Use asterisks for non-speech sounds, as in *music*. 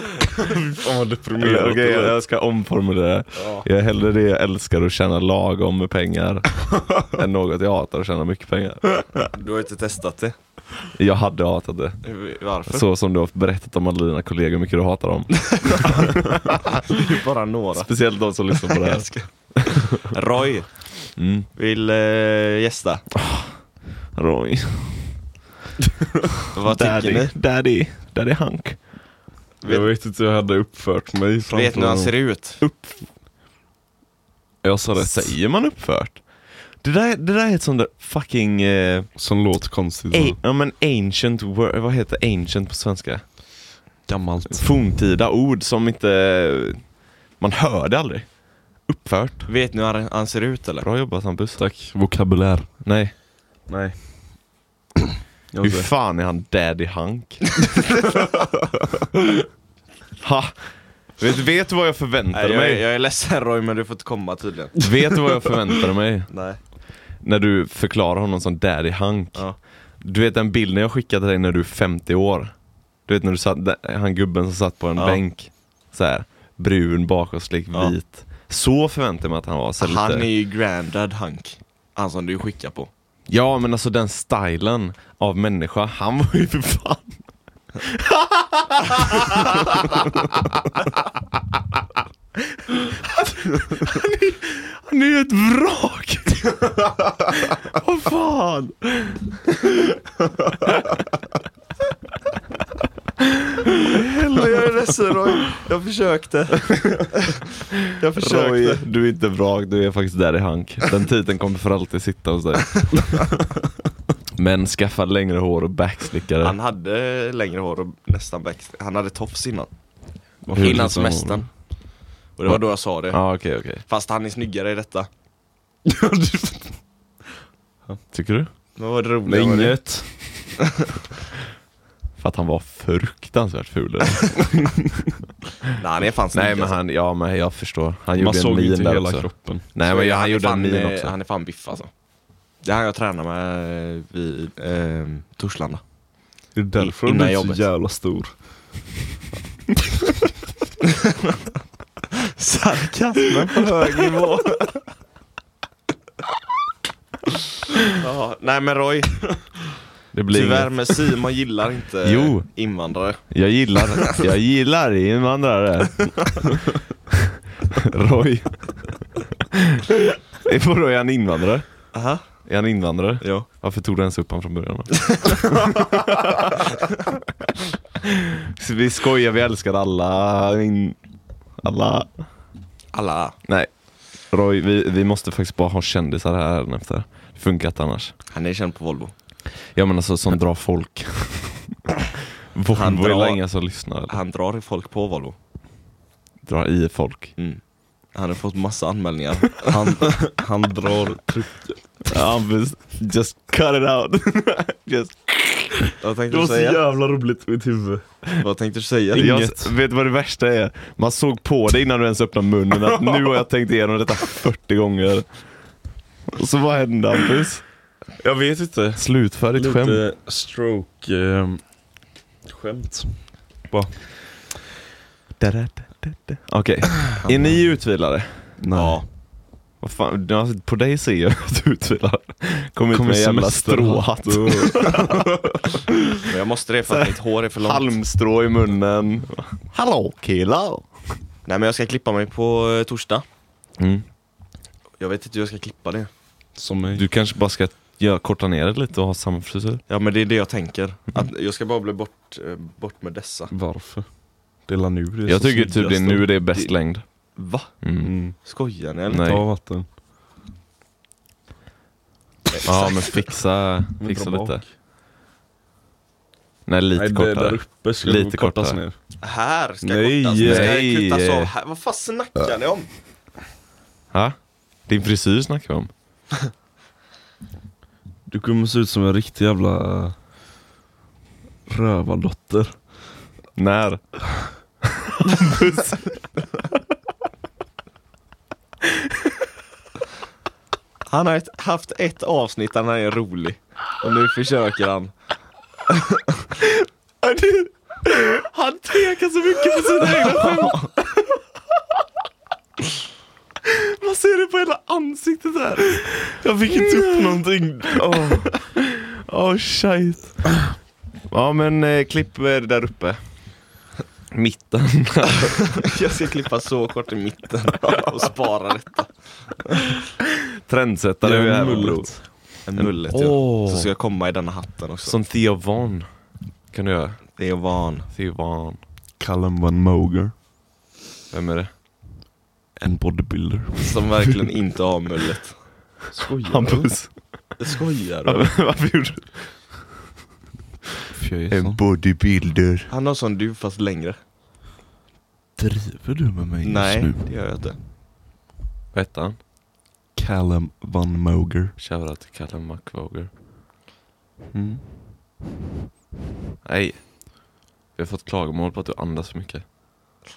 vad Eller, deprimerande. Okej, jag, jag ska omformulera det. Ja. Jag är hellre det jag älskar och tjäna lagom *laughs* med pengar än något jag hatar och tjäna mycket pengar. Du har inte testat det. Jag hade hatat det. Hur- Varför? Så som du har berättat om alla dina kollegor, hur mycket du *laughs* hatar dem. Det är bara några. Speciellt de som lyssnar på det här. *laughs* Roy Mm. vill eh, gästa. Roy. Vad tycker Daddy. ni? Daddy. Daddy Hank. Jag vet inte hur jag hade uppfört mig framför Vet ni hur han honom. ser ut? Jag sa det. Säger man uppfört? Det där, det där är ett sånt där fucking... Eh, Som låter konstigt. a- ja men ancient word, vad heter ancient på svenska? *laughs* Gammalt. Forntida ord som inte... Man hör det aldrig. Uppfört. Vet ni hur han- han ser ut eller? Bra jobbat Hampus. Tack. Vokabulär. Nej. *clears throat* Nej. Hur fan är han Daddy Hank? *laughs* ha! Vet, vet du vad jag Nej, förväntade jag, är, mig? jag är ledsen Roy men du får inte komma tydligen. Vet du vad jag förväntade mig? Nej. När du förklarar honom som Daddy Hank. Ja. Du vet den bilden jag skickade till dig när du är 50 år? Du vet när du satt, där- han gubben som satt på en Ja. bänk. så här, brun, bakåtslick, Ja. vit. Så förväntade jag mig att han var. Så Han lite... är ju Grandad Hank. Han som du skickar på. Ja men alltså den stylen av människa, han var ju *laughs* för fan Han är ju *laughs* ett vrak! Vad fan! Eller jag är ledsen Roy. *laughs* Jag försökte. Jag Roy, du är inte vrak, du är faktiskt där i Hank. Den titeln kommer för alltid sitta *laughs* hos dig. Men skaffa längre hår och Han backslickare. hade längre hår och nästan back. Han hade tofs innan. Varför innan lyssnar man? semestern. Och det var då jag sa det. Ja okej okej. Fast han är snyggare i detta. Tycker du? Men vad roligt. *laughs* Nej, inget. För att han var fruktansvärt *laughs* ful. eller? Nej, han är fan snygg. Nej men alltså. han, ja men jag förstår. Han Man gjorde en såg min inte där hela också. kroppen. Nej Så men är- jag, han är gjorde en fan, min eh, också. Han är fan biff alltså. Det är han jag tränar med eh, vid eh, Torslanda. *laughs* Det är därför I- hon innan är så jobbet. jävla stor. Sarkasmen på hög nivå. *laughs* ja, nej men Roy, Det blir tyvärr inget. men Simon gillar *laughs* inte Jo. invandrare. Jag gillar, *laughs* jag gillar invandrare. Roy. *laughs* Vadå, är han invandrare? Aha. Är han invandrare? Jo. Varför tog du ens upp honom från början då? *laughs* Så vi skojar, vi älskar alla. In, alla. Alla. Nej. Roy, vi, vi måste faktiskt bara ha kändisar här efter. Det funkar inte annars. Han är känd på Volvo. Ja men alltså som drar *laughs* folk. Han Volvo är drar- väl ingen som lyssnar. eller? Han drar i folk på Volvo. Drar i folk. Mm. Han har fått massa anmälningar. Han, han drar truck. Hampus, just cut it out. *laughs* just. Vad tänkte Det var du så säga? jävla roligt i mitt huvud. Vad tänkte du säga? Jag, Inget. vet du vad det värsta är? Man såg på dig innan du ens öppnade munnen att nu har jag tänkt igenom detta 40 gånger. Och så vad hände Hampus? Jag vet inte. Slutför ditt skämt. Lite stroke... ehm, skämt. Okej, är ni utvilade? Nej. Ja. Vad fan, ja, på dig ser jag att du är utvilad. Kom hit med en jävla stråhatt. Men jag måste det för att mitt hår är för långt. Halmstrå i munnen. Hallå killar! Nej men jag ska klippa mig på eh, torsdag. Mm. Jag vet inte hur jag ska klippa det. Som mig. Du kanske bara ska göra, korta ner det lite och ha samma frisyr? Ja men det är det jag tänker. Att jag ska bara bli bort, eh, bort med dessa. Varför? Det är la nu det är Jag så tycker typ det är snyggast. nu det är bäst längd. Va? Mm. Mm. Skojar ni eller? Nej. Ta vatten. Ja men fixa, Men fixa dra lite. bak. Nej lite Nej, det där kortare. uppe ska Lite lite kortas kortare. ner. Här ska Nej. kortas, det ska Nej. kluttas av här. Vad fan snackar ni om? Ha? Din frisyr snackar vi om. Du kommer se ut som en riktig jävla eh, rövardotter. När? Han har ett, haft ett avsnitt där han är rolig. Och nu försöker han. Han tvekar så mycket på sina egna skämt. *laughs* Man ser det på hela ansiktet här. Jag fick inte upp någonting. Åh oh. shit. Ja men eh, klipp eh, det där uppe. Mitten. *laughs* Jag ska klippa så kort i mitten *laughs* och spara detta. Trendsättare Gör vi är mullet. bro. En mullet ja. Åh. Så ska jag komma i denna hatten också. Som Theo Von. Kan du göra? Det är van. Theo Von. Callum Van Moger. Vem är det? En bodybuilder. Som verkligen inte har mullet. Skojar du? *laughs* Hampus. Skojar du? Varför gjorde du För jag är sån. bodybuilder. Han har som du fast längre. Driver du med mig just Nej, nu? det gör jag inte. Vad hette han? Callum Van Moger. Shoutout till Callum McVoger. Mm. Nej. Vi har fått klagomål på att du andas för mycket.